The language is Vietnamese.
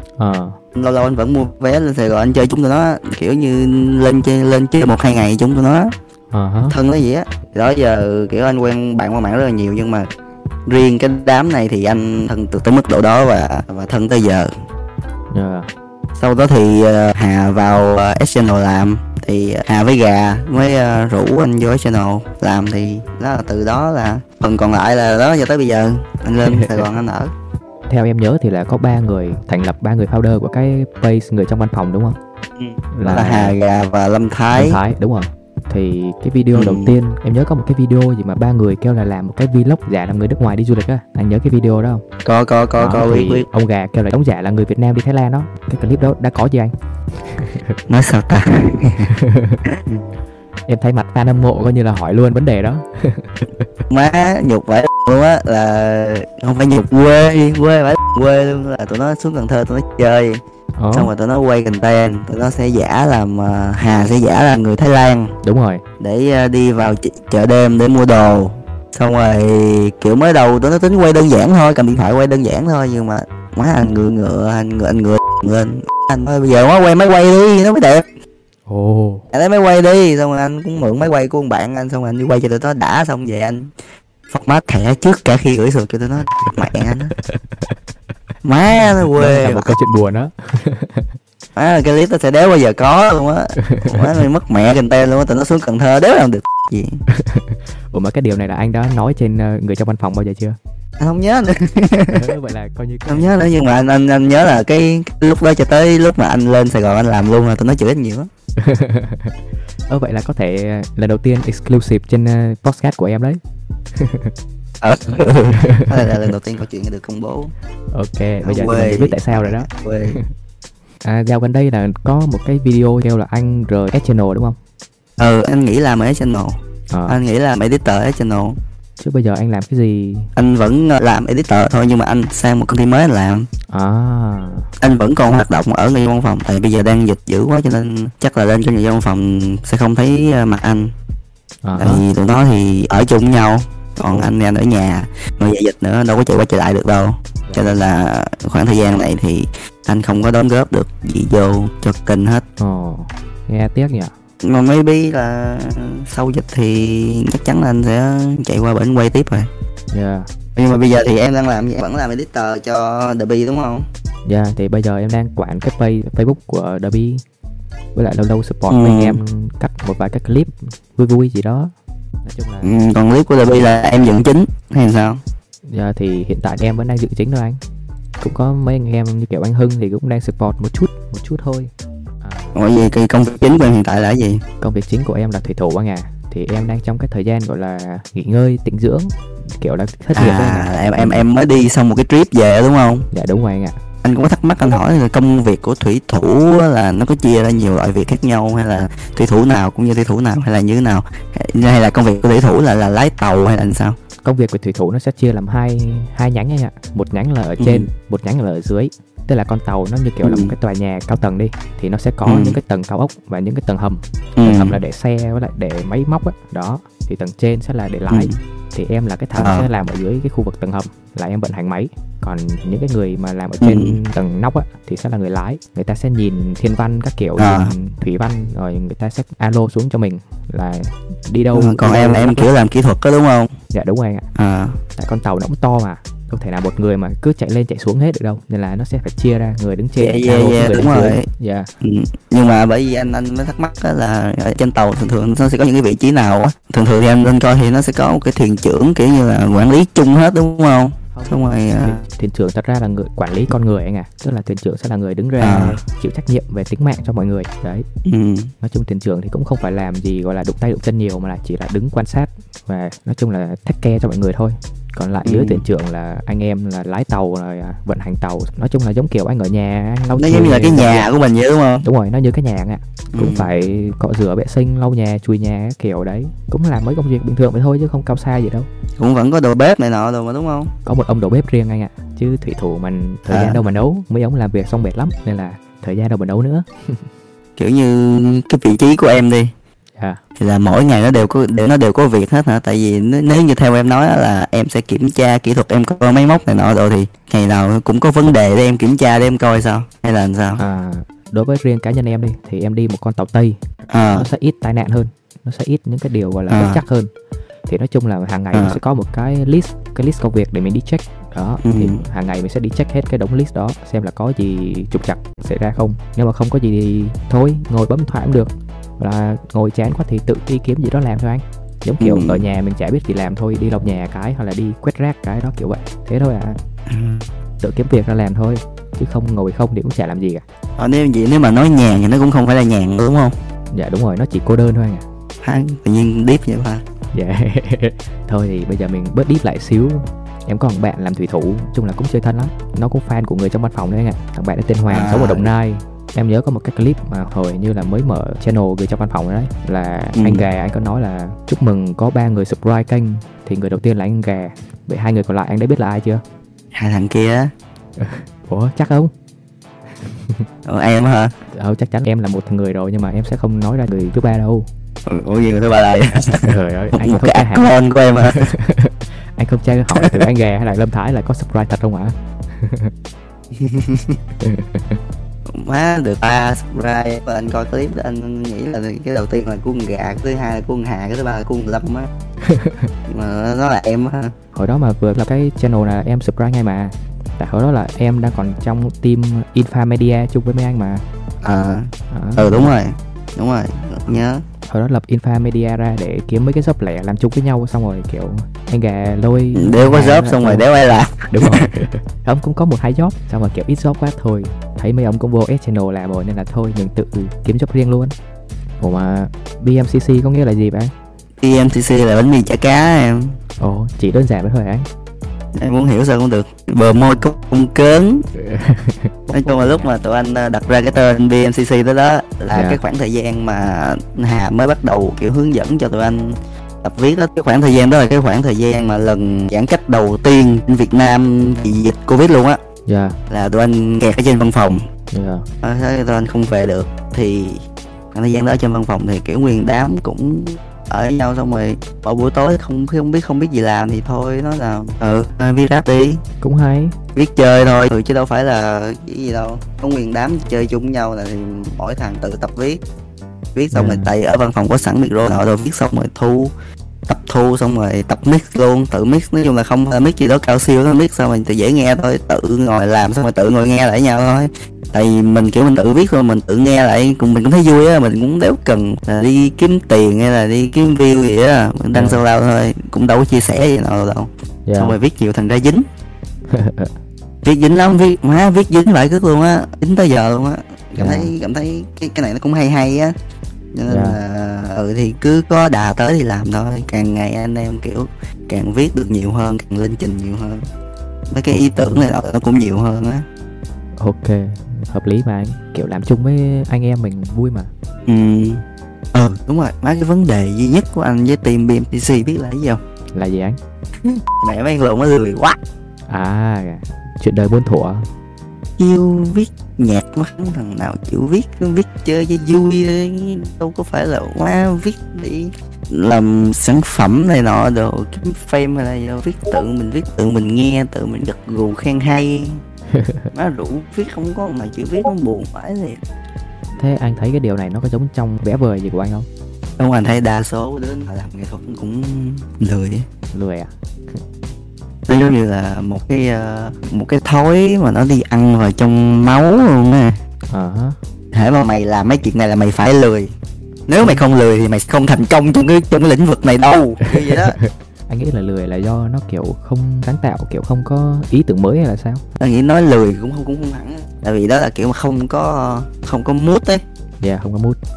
Ờ lâu lâu anh vẫn mua vé lên sài gòn anh chơi chúng tụi nó kiểu như lên chơi lên chơi một hai ngày chúng tụi nó hả. thân nó gì á. Đó giờ kiểu anh quen bạn qua mạng rất là nhiều nhưng mà riêng cái đám này thì anh thân từ tới mức độ đó và và thân tới giờ Dạ. sau đó thì ờ, Hà vào uh, Channel làm thì Hà với Gà mới ờ, rủ anh vô Channel làm thì đó là từ đó là phần còn lại là đó cho tới bây giờ anh lên Sài Gòn anh ở Theo em nhớ thì là có ba người thành lập ba người founder của cái page người trong văn phòng đúng không? là, là Hà Gà và Lâm Thái Thái. Thái đúng rồi. Thì cái video Ừ. đầu tiên em nhớ có một cái video gì mà ba người kêu là làm một cái vlog giả làm người nước ngoài đi du lịch á. Anh nhớ cái video đó không? có có có Đó, có thì biết biết Ông gà kêu là đóng giả là người Việt Nam đi Thái Lan đó. Cái clip đó đã có gì anh? nói sao ta Em thấy mặt fan hâm mộ coi như là hỏi luôn vấn đề đó. má nhục vãi luôn á là không phải nhục quê quê vãi quê luôn là tụi nó xuống Cần Thơ tụi nó chơi Ồ, xong rồi tụi nó quay content tụi nó sẽ giả làm ờ, Hà sẽ giả là người Thái Lan. Đúng rồi. để ờ, đi vào ch- chợ đêm để mua đồ. Xong rồi kiểu mới đầu tụi nó tính quay đơn giản thôi cầm điện thoại quay đơn giản thôi nhưng mà má anh ngựa ngựa anh ngựa anh ngựa lên anh ơi bây giờ quá quay máy quay đi nó mới đẹp. Ồ, anh lấy máy quay đi xong rồi anh cũng mượn máy quay của ông bạn anh xong rồi anh đi quay cho tụi nó đã xong về anh format thẻ trước cả khi gửi sượt cho tụi nó mẹ anh má nó quê là một câu chuyện buồn đó. má cái clip nó sẽ đéo bao giờ có luôn á má mày mất mẹ content luôn á tụi nó xuống cần thơ đéo làm được gì Ủa mà cái điều này là anh đã nói trên ờ, người trong văn phòng bao giờ chưa? anh không nhớ nữa Ờ, Vậy là coi như không nhớ nữa nhưng mà anh anh anh nhớ là cái, cái lúc đó cho tới lúc mà anh lên sài gòn anh làm luôn là tụi nó chửi anh nhiều lắm Ờ vậy là có thể lần đầu tiên exclusive trên podcast của em đấy. Ờ là lần đầu tiên câu chuyện được công bố. Ok, bây giờ Quê. mình biết tại sao rồi đó. quê. À, dạo gần đây là có một cái video kêu là anh rời S channel đúng không? ừ anh nghĩ làm ở channel. Ờ, anh nghĩ làm editor ở channel. Chứ bây giờ anh làm cái gì? anh vẫn ờ, làm editor thôi nhưng mà anh sang một công ty mới anh làm. À, anh vẫn còn hoạt động ở người văn phòng tại bây giờ đang dịch dữ quá cho nên chắc là lên cho người văn phòng sẽ không thấy ờ, mặt anh. À, tại vì tụi nó thì ở chung với nhau còn anh anh ở nhà mà giờ dịch nữa đâu có chạy qua chạy lại được đâu cho nên là khoảng thời gian này thì anh không có đóng góp được gì vô cho kênh hết ồ, nghe tiếc nhỉ? mà maybe là sau dịch thì chắc chắn là anh sẽ chạy qua bển quay tiếp rồi Yeah. nhưng mà bây giờ thì em đang làm gì vẫn làm editor cho The Bee đúng không Dạ, thì bây giờ em đang quản cái page Facebook của Derby với lại lâu lâu support Ừ. anh em cắt một vài cái clip vui vui gì đó. Nói chung là ừ, còn clip của Bee là em dựng chính hay sao? Dạ thì hiện tại em vẫn đang dựng chính thôi anh. Cũng có mấy anh em như kiểu anh Hưng thì cũng đang support một chút, một chút thôi. À, Ủa gì cái công việc chính của em hiện tại là gì? Công việc chính của em là thủy thủ anh à Thì em đang trong cái thời gian gọi là nghỉ ngơi, tĩnh dưỡng Kiểu là thất nghiệp anh à à em em em mới đi xong một cái trip về đúng không? Dạ đúng rồi anh ạ anh cũng có thắc mắc anh hỏi là công việc của thủy thủ là nó có chia ra nhiều loại việc khác nhau hay là thủy thủ nào cũng như thủy thủ nào hay là như thế nào hay, là công việc của thủy thủ là là lái tàu hay là làm sao Công việc của thủy thủ nó sẽ chia làm hai hai nhánh anh ạ Một nhánh là ở trên, một nhánh là ở dưới Tức là con tàu nó như kiểu là Ừ. một cái tòa nhà cao tầng đi Thì nó sẽ có Ừ. những cái tầng cao ốc và những cái tầng hầm ừ. Tầng hầm là để xe với lại để máy móc á Đó Thì tầng trên sẽ là để lái Ừ. thì em là cái thằng Ờ. sẽ làm ở dưới cái khu vực tầng hầm là em vận hành máy còn những cái người mà làm ở trên Ừ. tầng nóc á thì sẽ là người lái người ta sẽ nhìn thiên văn các kiểu À. thủy văn rồi người ta sẽ alo xuống cho mình là đi đâu Ừ, còn em đâu, em kiểu làm kỹ thuật đó đúng không dạ đúng rồi ạ à tại con tàu nó cũng to mà không thể nào một người mà cứ chạy lên chạy xuống hết được đâu nên là nó sẽ phải chia ra người đứng trên alo với dạ, người đúng đứng dưới rồi. dạ ừ. nhưng mà bởi vì anh anh mới thắc mắc á là ở trên tàu thường thường nó sẽ có những cái vị trí nào á thường thường thì anh lên coi thì nó sẽ có một cái thuyền trưởng kiểu như là quản lý chung hết đúng không xong rồi à, thuyền, trưởng thật ra là người quản lý con người anh à tức là thuyền trưởng sẽ là người đứng ra À. chịu trách nhiệm về tính mạng cho mọi người. Đấy. Ừ. nói chung thuyền trưởng thì cũng không phải làm gì gọi là đụng tay đụng chân nhiều mà là chỉ là đứng quan sát và nói chung là take care cho mọi người thôi còn lại dưới Ừ. thuyền trưởng là anh em là lái tàu rồi vận hành tàu. Nói chung là giống kiểu anh ở nhà anh lau nó giống như là cái nhà của mình vậy đúng không? Đúng rồi nó như cái nhà ạ. Cũng Ừ. phải cọ rửa vệ sinh lau nhà chùi nhà kiểu đấy. Cũng làm mấy công việc bình thường vậy thôi chứ không cao xa gì đâu. Cũng vẫn có đồ bếp này nọ rồi mà đúng không? Có một ông đầu bếp riêng anh ạ. Chứ thủy thủ mình thời À. gian đâu mà nấu. Mấy ông làm việc xong mệt lắm nên là thời gian đâu mà nấu nữa. Kiểu như cái vị trí của em đi là mỗi ngày nó đều có đều nó đều có việc hết hả? Tại vì nếu, như theo em nói là em sẽ kiểm tra kỹ thuật em có máy móc này nọ rồi thì ngày nào cũng có vấn đề để em kiểm tra để em coi sao? Hay là làm sao? À, đối với riêng cá nhân em đi thì em đi một con tàu tây. À, nó sẽ ít tai nạn hơn nó sẽ ít những cái điều gọi là À. bất chắc hơn. Thì nói chung là hàng ngày À. mình sẽ có một cái list cái list công việc để mình đi check. Đó Ừ. thì hàng ngày mình sẽ đi check hết cái đống list đó xem là có gì trục trặc xảy ra không. Nếu mà không có gì thì thôi ngồi bấm thoại cũng được là ngồi chán quá thì tự đi kiếm gì đó làm thôi anh. Giống kiểu Ừ. ở nhà mình chả biết gì làm thôi đi lau nhà cái hoặc là đi quét rác cái đó kiểu vậy. Thế thôi à. Tự kiếm việc ra làm thôi chứ không ngồi không thì cũng chả làm gì cả. Ờ, nếu vậy nếu mà nói nhàn thì nó cũng không phải là nhàn đúng không? Dạ đúng rồi nó chỉ cô đơn thôi anh à ha tự nhiên deep vậy ba dạ. Thôi thì bây giờ mình bớt deep lại xíu em có thằng bạn làm thủy thủ chung là cũng chơi thân lắm. Nó cũng fan của người trong văn phòng đấy anh ạ. Thằng bạn ấy tên Hoàng À. sống ở Đồng Nai. Em nhớ có một cái clip mà hồi như là mới mở channel người trong văn phòng đấy. Là Ừ. anh gà anh có nói là chúc mừng có ba người subscribe kênh. Thì người đầu tiên là anh gà. Vậy hai người còn lại anh đã biết là ai chưa? Hai thằng kia. Á ủa chắc không? Ờ, em hả? Ờ chắc chắn em là một người rồi nhưng mà em sẽ không nói ra người thứ ba đâu. Ủa gì người thứ ba lại trời ơi anh một cái con của em hả anh không tra hỏi từ anh gà hay là lâm thái là có subscribe thật không ạ? Má được ba subscribe và anh coi clip đó anh nghĩ là cái đầu tiên là con gà cái thứ hai là con hà cái thứ ba là con lâm á. Mà nó là em á. Hồi đó mà vừa lập cái channel là em subscribe ngay mà. Tại hồi đó là em đang còn trong team Infa Media chung với mấy anh mà. Ờ Đó. ừ đúng rồi đúng rồi nhớ hồi đó lập Infa Media ra để kiếm mấy cái job lẻ làm chung với nhau xong rồi kiểu anh gà lôi đéo có ra- xong rồi đéo ai làm. Đúng rồi. Ông cũng có một hai job xong rồi kiểu ít job quá thôi. Thấy mấy ông cũng vô S channel làm rồi nên là thôi mình tự kiếm job riêng luôn. Ủa mà BMCC có nghĩa là gì vậy TMTC là bánh mì chả cá em. Ồ chỉ đơn giản vậy thôi anh em muốn hiểu sao cũng được. Bờ môi cung cớn nói chung là lúc mà tụi anh ờ, đặt ra cái tên BMCC đó đó là Dạ. cái khoảng thời gian mà Hà mới bắt đầu kiểu hướng dẫn cho tụi anh tập viết đó. Cái khoảng thời gian đó là cái khoảng thời gian mà lần giãn cách đầu tiên Việt Nam vì dịch Covid luôn á. Dạ. Là tụi anh kẹt ở trên văn phòng. Dạ. Ờ, thế tụi anh không về được. Thì khoảng thời gian đó ở trên văn phòng thì kiểu nguyên đám cũng ở với nhau xong rồi vào buổi tối không không biết không biết gì làm thì thôi nói là ừ viết rap đi. Cũng hay. Viết chơi thôi ừ, chứ đâu phải là cái gì đâu. Có nguyên đám chơi chung với nhau là thì mỗi thằng tự tập viết. Viết xong Ừ. rồi tại ở văn phòng có sẵn micro nọ rồi viết xong rồi thu tập thu xong rồi tập mix luôn tự mix. Nói chung là không mix gì đó cao siêu nó mix xong rồi tự dễ nghe thôi tự ngồi làm xong rồi tự ngồi nghe lại nhau thôi tại vì mình kiểu mình tự viết thôi mình tự nghe lại cùng mình cũng thấy vui á mình cũng đéo cần là đi kiếm tiền hay là đi kiếm view gì á mình đăng Ừ. solo lao thôi cũng đâu có chia sẻ gì nào đâu. Dạ. Xong rồi viết nhiều thành ra dính. Viết dính lắm viết má viết dính lại cứ luôn á dính tới giờ luôn á. Cảm Dạ. thấy cảm thấy cái cái này nó cũng hay hay á. Cho nên Dạ. là ừ thì cứ có đà tới thì làm thôi. Càng ngày anh em kiểu càng viết được nhiều hơn càng lên trình nhiều hơn. Mấy cái ý tưởng này nó cũng nhiều hơn á. Ok hợp lý mà anh. Kiểu làm chung với anh em mình vui mà. Ừ. Ừ đúng rồi mấy cái vấn đề duy nhất của anh với team BMTC biết là cái gì không? Là gì anh? Mẹ mấy lộn nó lười quá. À chuyện đời buôn thủa. Yêu viết nhạc mà không thằng nào chịu viết viết chơi cho vui đâu có phải là quá viết đi làm sản phẩm này nọ đồ kiếm fame hay là gì đâu viết tự mình viết tự mình nghe tự mình gật gù khen hay. Má rủ viết không có mà chịu viết nó buồn phải thì thế anh thấy cái điều này nó có giống trong vẽ vời gì của anh không? Không anh thấy đa số đứa nào làm nghệ thuật cũng lười lười à? Nó giống như là một cái ờ, một cái thói mà nó đi ăn vào trong máu luôn á. Ờ hả. Hễ mà mày làm mấy chuyện này là mày phải lười nếu mày không lười thì mày không thành công trong cái trong cái lĩnh vực này đâu. Như vậy đó. Anh nghĩ là lười là do nó kiểu không sáng tạo kiểu không có ý tưởng mới hay là sao? Tao nghĩ nói lười cũng không cũng không hẳn tại vì đó là kiểu mà không có không có mood ấy. Dạ không có mood.